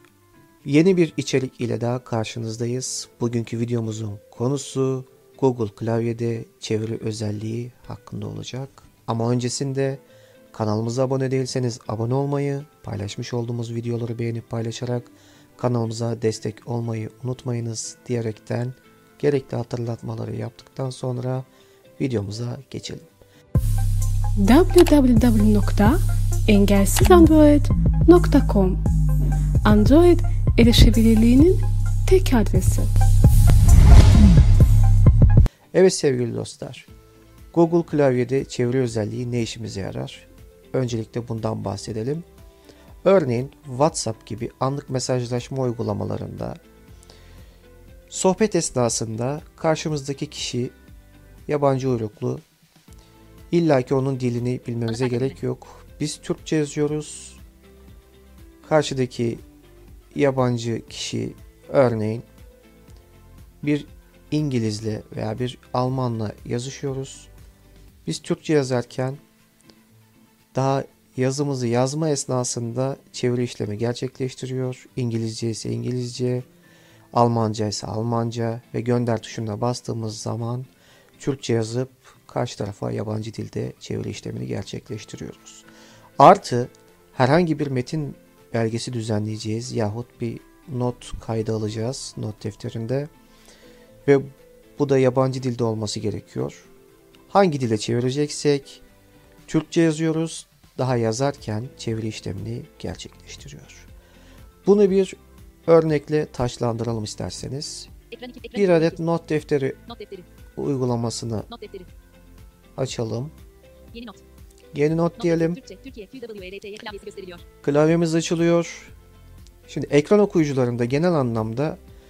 Yeni bir içerik ile daha karşınızdayız. Bugünkü videomuzun konusu Google klavyede çeviri özelliği hakkında olacak. Ama öncesinde kanalımıza abone değilseniz abone olmayı, paylaşmış olduğumuz videoları beğenip paylaşarak kanalımıza destek olmayı unutmayınız diyerekten gerekli hatırlatmaları yaptıktan sonra videomuza geçelim. www.engelsizandroid.com Android erişebilirliğinin tek adresi. Evet sevgili dostlar. Google klavyede çeviri özelliği ne işimize yarar? Öncelikle bundan bahsedelim. Örneğin WhatsApp gibi anlık mesajlaşma uygulamalarında sohbet esnasında karşımızdaki kişi yabancı uyruklu. İlla ki onun dilini bilmemize gerek yok. Biz Türkçe yazıyoruz. Karşıdaki yabancı kişi örneğin bir İngilizle veya bir Almanla yazışıyoruz. Biz Türkçe yazarken daha yazımızı yazma esnasında çeviri işlemi gerçekleştiriyor. İngilizce ise İngilizce, Almanca ise Almanca ve gönder tuşuna bastığımız zaman Türkçe yazıp karşı tarafa yabancı dilde çeviri işlemini gerçekleştiriyoruz. Artı herhangi bir metin belgesi düzenleyeceğiz yahut bir not kaydı alacağız not defterinde ve bu da yabancı dilde olması gerekiyor. Hangi dile çevireceksek Türkçe yazıyoruz. Daha yazarken çeviri işlemini gerçekleştiriyor. Bunu bir örnekle taşlandıralım isterseniz. Ekran iki, ekran Bir adet not defteri Not defteri. uygulamasını Not defteri. açalım. Yeni not. Yeni not Not diyelim. Türkçe. Türkiye. QWERTY klavyesi gösteriliyor. Klavyemiz açılıyor. Şimdi ekran okuyucularında genel anlamda